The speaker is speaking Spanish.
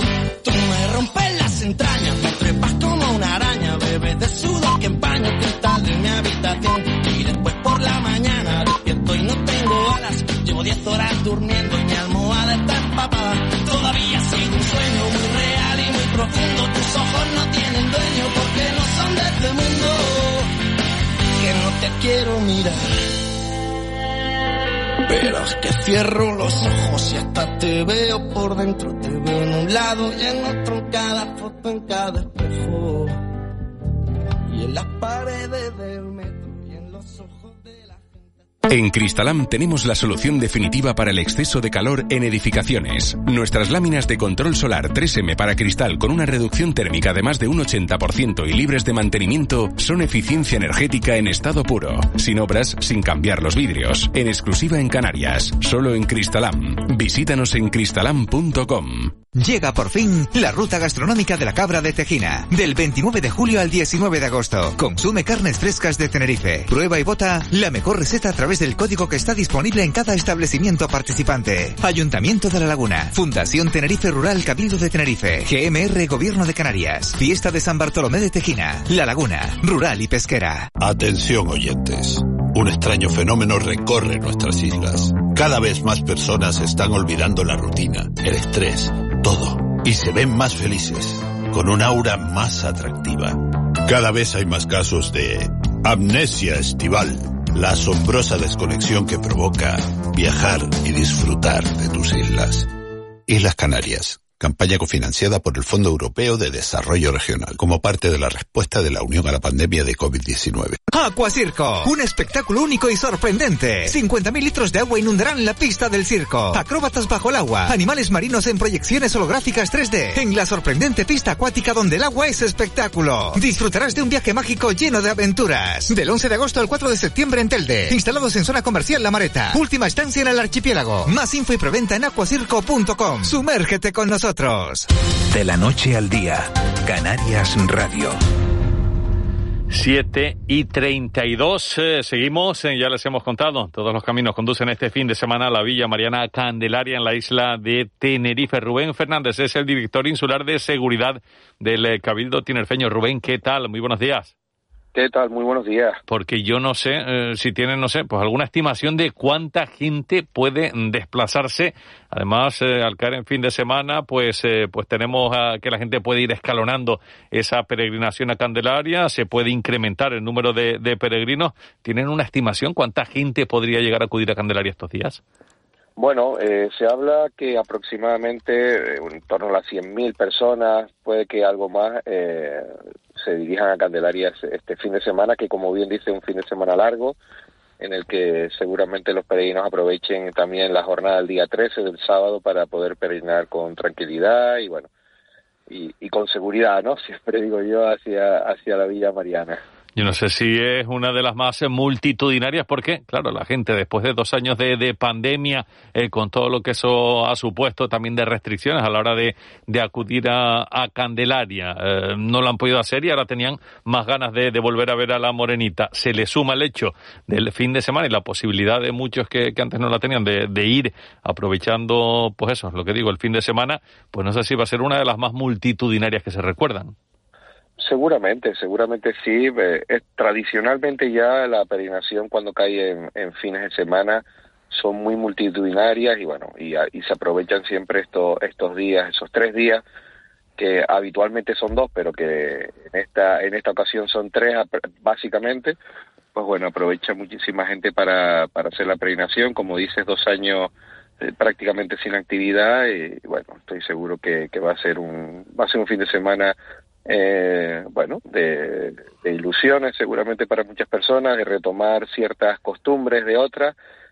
profundo. Tus ojos no tienen dueño porque no son de este mundo. Que no te quiero mirar. Pero es que cierro los ojos y hasta te veo por dentro. Te veo en un lado y en otro, en cada foto, en cada espejo. Y en las paredes En Cristalam tenemos la solución definitiva para el exceso de calor en edificaciones. Nuestras láminas de control solar 3M para cristal con una reducción térmica de más de un 80% y libres de mantenimiento son eficiencia energética en estado puro, sin obras, sin cambiar los vidrios, en exclusiva en Canarias, solo en Cristalam. Visítanos en cristalam.com. Llega por fin la ruta gastronómica de la cabra de Tejina. Del 29 de julio al 19 de agosto. Consume carnes frescas de Tenerife. Prueba y vota la mejor receta a través del código que está disponible en cada establecimiento participante. Ayuntamiento de la Laguna. Fundación Tenerife Rural Cabildo de Tenerife. GMR Gobierno de Canarias. Fiesta de San Bartolomé de Tejina. La Laguna. Rural y pesquera. Atención oyentes. Un extraño fenómeno recorre nuestras islas. Cada vez más personas están olvidando la rutina, el estrés, todo. Y se ven más felices, con un aura más atractiva. Cada vez hay más casos de amnesia estival, la asombrosa desconexión que provoca viajar y disfrutar de tus islas. Islas Canarias. Campaña cofinanciada por el Fondo Europeo de Desarrollo Regional, como parte de la respuesta de la Unión a la pandemia de COVID-19. Aquacirco, un espectáculo único y sorprendente. 50.000 litros de agua inundarán la pista del circo. Acróbatas bajo el agua, animales marinos en proyecciones holográficas 3D, en la sorprendente pista acuática donde el agua es espectáculo. Disfrutarás de un viaje mágico lleno de aventuras. Del 11 de agosto al 4 de septiembre en Telde, instalados en zona comercial La Mareta. Última estancia en el archipiélago. Más info y preventa en aquacirco.com. Sumérgete con nosotros. De la noche al día, Canarias Radio. 7 y 32. Eh, seguimos, eh, ya les hemos contado, todos los caminos conducen este fin de semana a la Villa Mariana Candelaria en la isla de Tenerife. Rubén Fernández es el director insular de seguridad del eh, Cabildo Tinerfeño. Rubén, ¿qué tal? Muy buenos días. ¿Qué tal? Muy buenos días. Porque yo no sé eh, si tienen, no sé, pues alguna estimación de cuánta gente puede desplazarse. Además, eh, al caer en fin de semana, pues, eh, pues tenemos a, que la gente puede ir escalonando esa peregrinación a Candelaria, se puede incrementar el número de, de peregrinos. ¿Tienen una estimación cuánta gente podría llegar a acudir a Candelaria estos días? Bueno, eh, se habla que aproximadamente eh, en torno a las 100.000 personas, puede que algo más, eh, se dirijan a Candelaria este fin de semana, que como bien dice, un fin de semana largo, en el que seguramente los peregrinos aprovechen también la jornada del día 13 del sábado para poder peregrinar con tranquilidad y bueno, y, y con seguridad, ¿no? Siempre digo yo, hacia, hacia la Villa Mariana. Yo no sé si es una de las más multitudinarias porque, claro, la gente después de dos años de, de pandemia, eh, con todo lo que eso ha supuesto también de restricciones a la hora de, de acudir a, a Candelaria, eh, no lo han podido hacer y ahora tenían más ganas de, de, volver a ver a la morenita. Se le suma el hecho del fin de semana y la posibilidad de muchos que, que antes no la tenían de, de ir aprovechando, pues eso, lo que digo, el fin de semana, pues no sé si va a ser una de las más multitudinarias que se recuerdan. Seguramente, seguramente sí. Eh, es, tradicionalmente ya la peregrinación cuando cae en, fines de semana son muy multitudinarias y bueno, y, y se aprovechan siempre estos estos días, esos tres días que habitualmente son dos, pero que en esta en esta ocasión son tres básicamente. Pues bueno, aprovecha muchísima gente para para hacer la peregrinación, como dices, dos años eh, prácticamente sin actividad y bueno, estoy seguro que, que va a ser un va a ser un fin de semana eh, bueno, de, de, ilusiones seguramente para muchas personas, de retomar ciertas costumbres de otras.